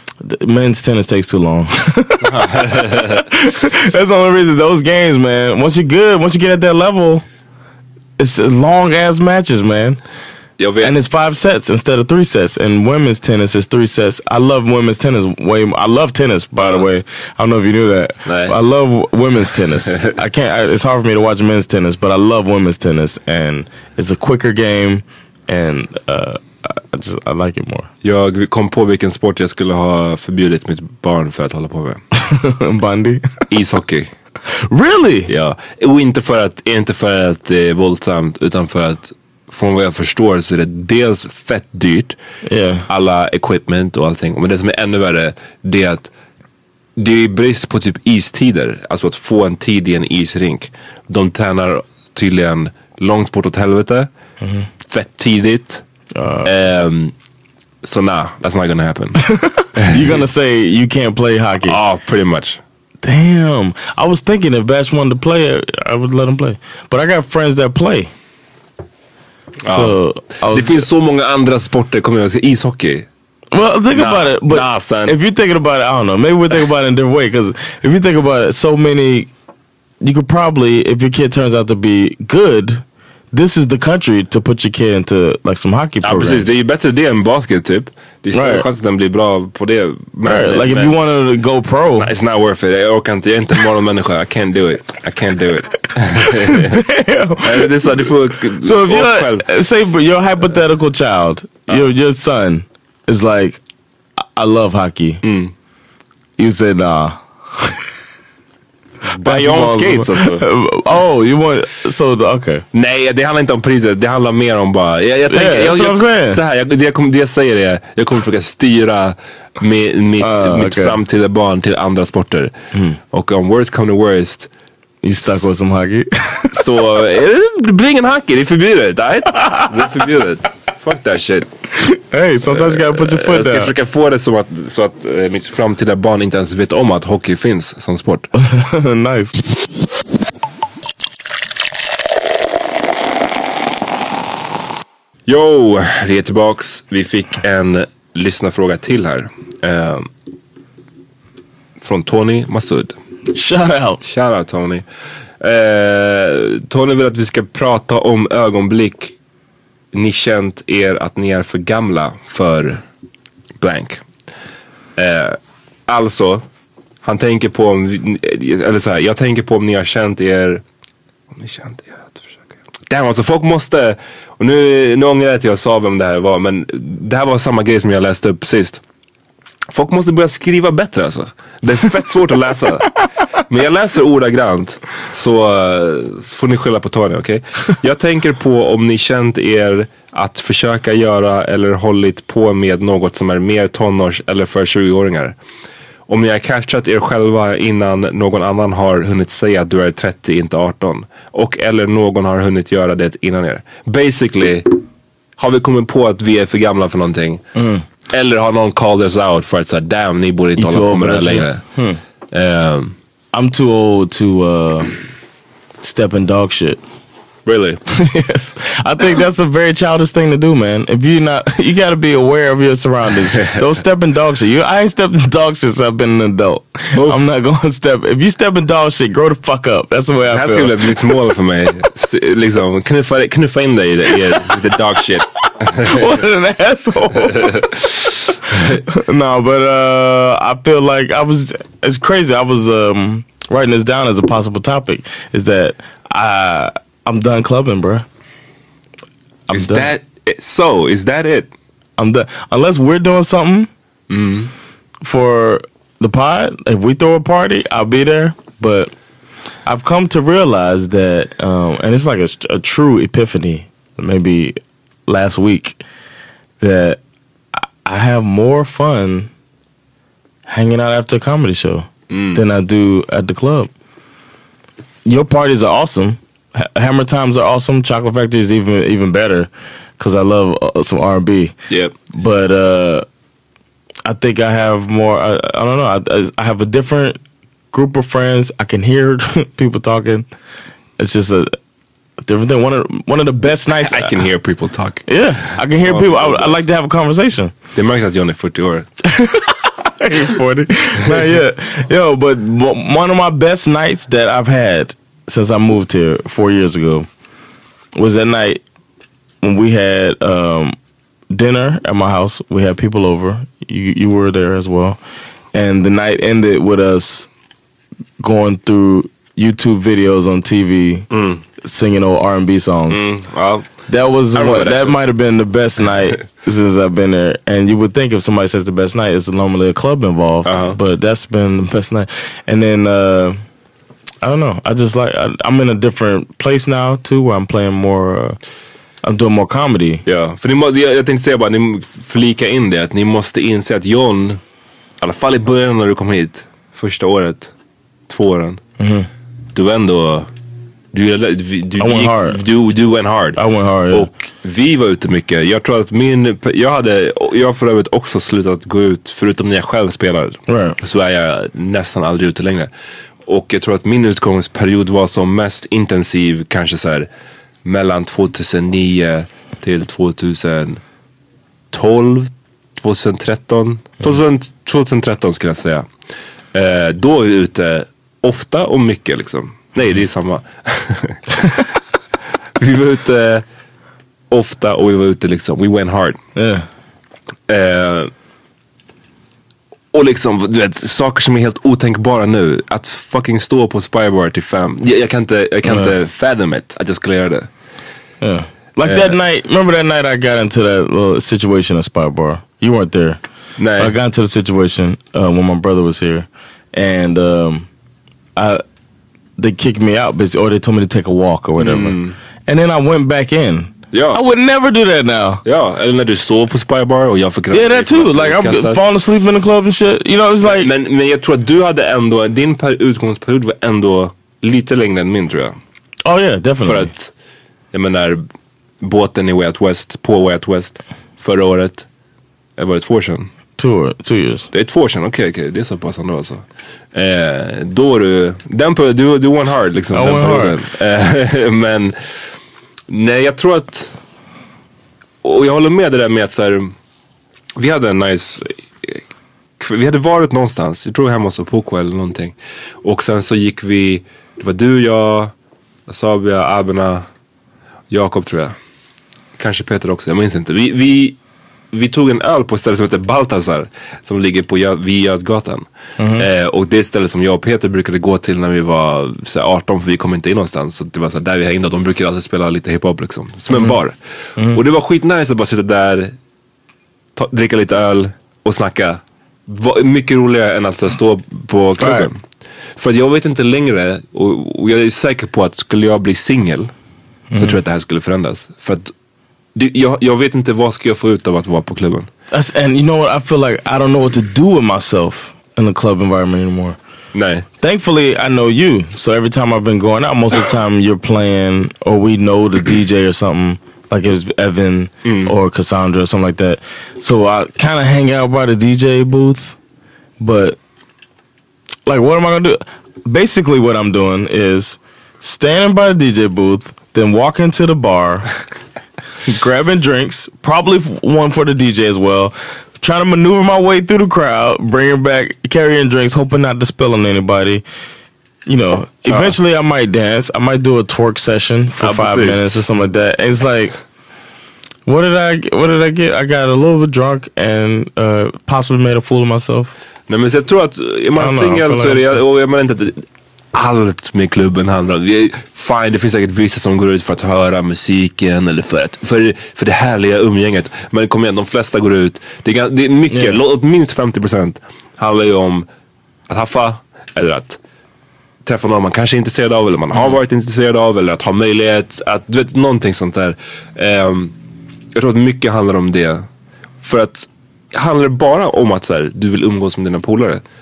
The men's tennis takes too long. That's the only reason. Those games, man. Once you're good, once you get at that level, it's long ass matches, man. And it's five sets instead of three sets. And women's tennis is three sets. I love women's tennis way. More. I love tennis, by the way. I don't know if you knew that. Right. I love women's tennis. I can't. I, it's hard for me to watch men's tennis, but I love women's tennis, and it's a quicker game, and uh, I just I like it more. Jag kom på vilken sport jag skulle ha förbjudit mitt barn för att hålla på med. Bundy. Ishockey. really? Ja, och inte för att, inte för att det är våldsamt utan för att från vad jag förstår så är det dels fett dyrt. Yeah. Alla equipment och allting. Men det som är ännu värre det är att det är brist på typ istider. Alltså att få en tid i en isrink. De tränar tydligen långt bort åt helvete. Fett tidigt. Ehm, så nah, that's not gonna happen. You're gonna say you can't play hockey? Ja, pretty much. Damn. I was thinking if Bash wanted to play, I would let him play. But I got friends that play. So was, Det finns så många andra sporter, kommer jag säga, ishockey. well, think Nah, about it. But nah, son. if you're thinking about it, I don't know. Maybe we're thinking about it in a different way. Because if you think about it, so many, you could probably, if your kid turns out to be good, this is the country to put your kid into like some hockey Ja programs. precis, det är ju bättre det än basket typ. Det är större Right. chans att den blir bra på det. Men, Right, like if you wanted to go pro, It's not worth it. Jag orkar inte. Jag är inte en morgonmänniska. I can't do it. I can't do it. Nej, det är så, du får So if you're say your hypothetical child, your your son is like, I, love hockey. Mm. You said nah. Buy your own skates alltså. oh, you want so the, okay. Nej, det handlar inte om priset. Det handlar mer om bara... Jag, jag, tänker, Yeah, jag, saying. jag, så här, jag, det, jag, kommer- det jag säger är, jag kommer försöka styra mi, mitt, Ah, mitt okay. framtida barn till andra sporter. Och om worst come to worst You stuck with some hockey. så det, det blir ingen hockey. Det är förbjudet. right? Det är förbjudet. Fuck that shit. Hey, sometimes you gotta put your Jag foot ska down. försöka få det som att, så att eh, mitt framtida barn inte ens vet om att hockey finns som sport. nice. Jo, vi är tillbaks. Vi fick en lyssnarfråga till här. Eh, från Tony Masud. Shout out. Shout out Tony. Eh, Tony vill att vi ska prata om ögonblick ni känt er att ni är för gamla för blank. Eh, alltså, han tänker på om, eh, eller så här, jag tänker på om ni har känt er, om ni känt er att försöka. Damn alltså folk måste, och nu, nu ångrar jag att jag sa vem det här var men det här var samma grej som jag läste upp sist. Folk måste börja skriva bättre alltså. Det är fett svårt att läsa. Men jag läser ordagrant. Så uh, får ni skylla på Tony, okej? Okay? Jag tänker på om ni känt er att försöka göra eller hållit på med något som är mer tonårs eller för 20-åringar. Om ni har catchat er själva innan någon annan har hunnit säga att du är 30, inte 18. Och eller någon har hunnit göra det innan er. Basically, har vi kommit på att vi är för gamla för någonting. Mm. Eller har någon called us out för att säga damn ni borde inte hålla på med det längre. shit? Um, I'm too old to uh, step in dog shit. Really? yes. I think that's a very childish thing to do, man. If you're not, you got to be aware of your surroundings. Don't step in dog shit. You, I ain't stepped in dog shit since I've been an adult. I'm not going to step. If you step in dog shit, grow the fuck up. That's the way det I här feel. ska bli ett mål för mig. S- liksom, knuffa, knuffa in dig i det- i dog shit. what an asshole. no, but uh, I feel like I was. It's crazy. I was um, writing this down as a possible topic. Is that I I'm done clubbing, bro. I'm Is done. that it? so? Is that it? I'm done. Unless we're doing something for the pod, if we throw a party, I'll be there. But I've come to realize that, um, and it's like a, a true epiphany, maybe last week, that I- have more fun hanging out after a comedy show than I do at the club. Your parties are awesome. Ha- Hammer times are awesome. Chocolate Factory is even even better because I love uh, some R and B. Yep. But uh, I think I have more. I, I don't know. I, I have a different group of friends. I can hear people talking. It's just a different thing. One of one of the best nights. I can hear people talk. Yeah, I can hear people. I, I like to have a conversation. Det märks att John är 40 år. I ain't 40. Not yet. Yo, but one of my best nights that I've had since I moved here four years ago was that night when we had um, dinner at my house. We had people over. You, you were there as well. And the night ended with us going through YouTube videos on TV, singing old R&B songs. Well, That was one, that that might have been the best night since I've been there. And you would think if somebody says the best night, it's normally a club involved, Uh-huh. but that's been the best night. And then uh, I don't know. I just like I, I'm in a different place now too, where I'm playing more. Uh, I'm doing more comedy. Ja, för ni må, jag, jag tänkte säga bara, ni flika in det att ni måste inse att John, i alla fall i början när du kom hit, första året, två åren, du var ändå, du, du, du, gick- hard. du, du went hard. I went hard. Yeah. Och vi var ute mycket. Jag tror att min, jag hade, jag har för övrigt också slutat gå ut, förutom när jag själv spelar. Right. Så är jag nästan aldrig ute längre. Och jag tror att min utgångsperiod var som mest intensiv kanske så här mellan 2009 till 2012, 2013. 2000, 2013 skulle jag säga. Eh, då är vi ute ofta och mycket liksom. Nej, det är samma. vi var ute ofta och vi var ute liksom, we went hard. Yeah. Eh, och liksom, du vet, saker som är helt otänkbara nu. Att fucking stå på Spybar till fem. Jag, jag kan inte, jag kan inte fathom it, att jag skulle göra det. Yeah. Like Yeah. that night. Remember that night I got into that little situation at Spy Bar? You weren't there. No. I got into the situation uh, when my brother was here, and um, I they kicked me out, or they told me to take a walk or whatever. And then I went back in. Ja. I would never do that now. Ja, eller när du sov på Spybar och jag fick Yeah, that too. Like I'm falling asleep in the club and shit. You know, it's like men, men jag tror att du hade ändå, din per, utgångsperiod var ändå lite längre än min tror jag. oh yeah, definitely. För att, jag menar, båten i Way Out West, på Way Out West förra året. Det var det två år sedan? Two two years. Det är två år sedan, okej okej, det är så pass ändå alltså. Eh, då du, den på, du, du went hard liksom. I den perioden. Eh, men, nej jag tror att och jag håller med det där med att så här, vi hade en nice eh, vi hade varit någonstans, jag tror hemma hos Opoko eller någonting. Och sen så gick vi, det var du, jag, Sabia, Abena, Jakob tror jag. Kanske Peter också, jag minns inte. Vi, vi, vi tog en öl på ett ställe som heter Baltasar. Som ligger på Gö- vid Götgatan. Eh, och det är ett ställe som jag och Peter brukade gå till när vi var så här, 18 för vi kom inte in någonstans. Så det var så här, där vi hängde och de brukade alltid spela lite hiphop liksom. Som en bar. Och det var skitnice att bara sitta där, ta, dricka lite öl och snacka. Var, mycket roligare än att så här, stå på klubben. Right. För att jag vet inte längre och, och jag är säker på att skulle jag bli singel så tror jag att det här skulle förändras. För att det, jag, jag vet inte vad ska jag få ut av att vara på klubben. That's, and you know what? I feel like I don't know what to do with myself in the club environment anymore. Nej. Thankfully, I know you. So every time I've been going out, most of the time you're playing, or we know the DJ or something. Like it was Evan or Cassandra or something like that. So I kind of hang out by the DJ booth. But, like, what am I going to do? Basically, what I'm doing is standing by the DJ booth, then walking to the bar, grabbing drinks, probably one for the DJ as well. Trying to maneuver my way through the crowd, bringing back, carrying drinks, hoping not to spill on anybody. You know, eventually I might dance. I might do a twerk session for five minutes or something like that. And it's like, what did I? What did I get? I got a little bit drunk and uh, possibly made a fool of myself. Nej men så jag tror att är man don't know, I singel så är det, och inte allt med klubben handlar om. Fine, det finns säkert vissa som går ut för att höra musiken eller för, att, för, för det härliga umgänget. Men kom igen, de flesta går ut. Det är, det är mycket, Yeah. minst 50% handlar ju om att haffa eller att träffa någon man kanske är intresserad av eller man har varit intresserad av eller att ha möjlighet att, du vet någonting sånt där. Ehm, jag tror att mycket handlar om det. För att handlar det bara om att så här, du vill umgås med dina polare.